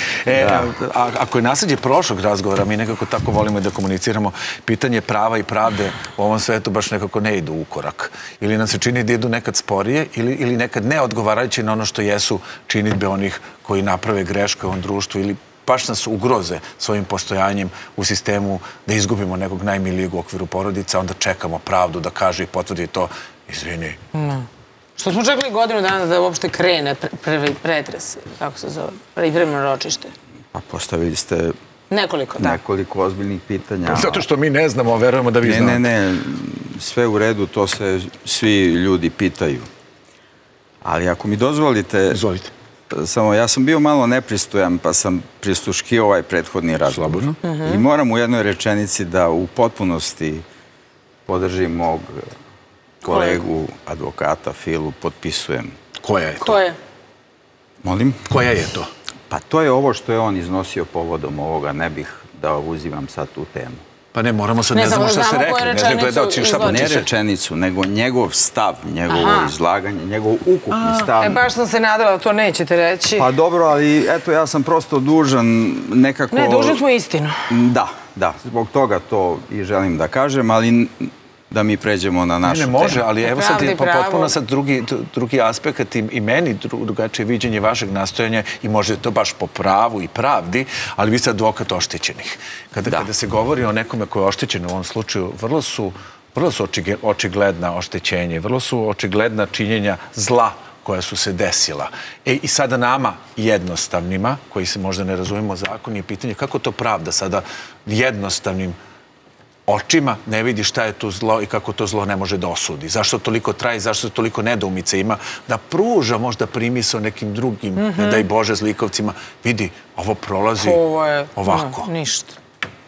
E, a, ako je nasljeđe prošlog razgovora, mi nekako tako volimo da komuniciramo, pitanje prava i pravde u ovom svetu baš nekako ne idu u korak. Ili nam se čini da idu nekad sporije ili, ili nekad ne odgovarajući na ono što jesu činitbe onih koji naprave greške u ovom društvu ili baš nas ugroze svojim postojanjem u sistemu da izgubimo nekog najmilijeg u okviru porodica, onda čekamo pravdu da kaže i potvrdi to, izvini, Što smo čekali godinu dana da uopšte krene pre- prvi pretres, kako se zove, pripremno ročište. Pa postavili ste Nekoliko, da. nekoliko ozbiljnih pitanja. zato što mi ne znamo, verujemo da vi Ne, znate. ne, ne, sve u redu, to se svi ljudi pitaju. Ali ako mi dozvolite, Izvolite. Samo ja sam bio malo nepristojan, pa sam pristuškio ovaj prethodni razgovor. I moram u jednoj rečenici da u potpunosti podržim mog kolegu, advokata Filu, potpisujem. Koja je to? Molim? Koja je to? Pa to je ovo što je on iznosio povodom ovoga, ne bih da uzimam sad tu temu. Pa ne, moramo sad, Ne, ne, znamo šta koju rekli, ne rečenicu gledalci šta. Ne rečenicu, nego njegov stav, njegovo Aha. izlaganje, njegov ukupni stav. E, baš sam se nadala da to nećete reći. Pa dobro, ali eto, ja sam prosto dužan nekako... Ne, dužni smo istinu. Da, da, zbog toga to i želim da kažem, ali da mi pređemo na našu ne može, temu. ali evo sad je potpuno sad drugi, dru- drugi aspekt i, i meni dru- drugačije viđenje vašeg nastojanja i možda je to baš po pravu i pravdi, ali vi ste advokat oštećenih. Kada, kada se govori o nekome ko je oštećen u ovom slučaju, vrlo su, vrlo su očigledna oštećenje, vrlo su očigledna činjenja zla koja su se desila. E, I sada nama, jednostavnima, koji se možda ne razumemo zakon, je pitanje kako to pravda sada jednostavnim očima ne vidi šta je tu zlo i kako to zlo ne može da osudi. Zašto toliko traje, zašto toliko nedoumica ima, da pruža možda primisao nekim drugim, ne daj Bože, zlikovcima. Vidi, ovo prolazi Ovo je ovako. no, ništa.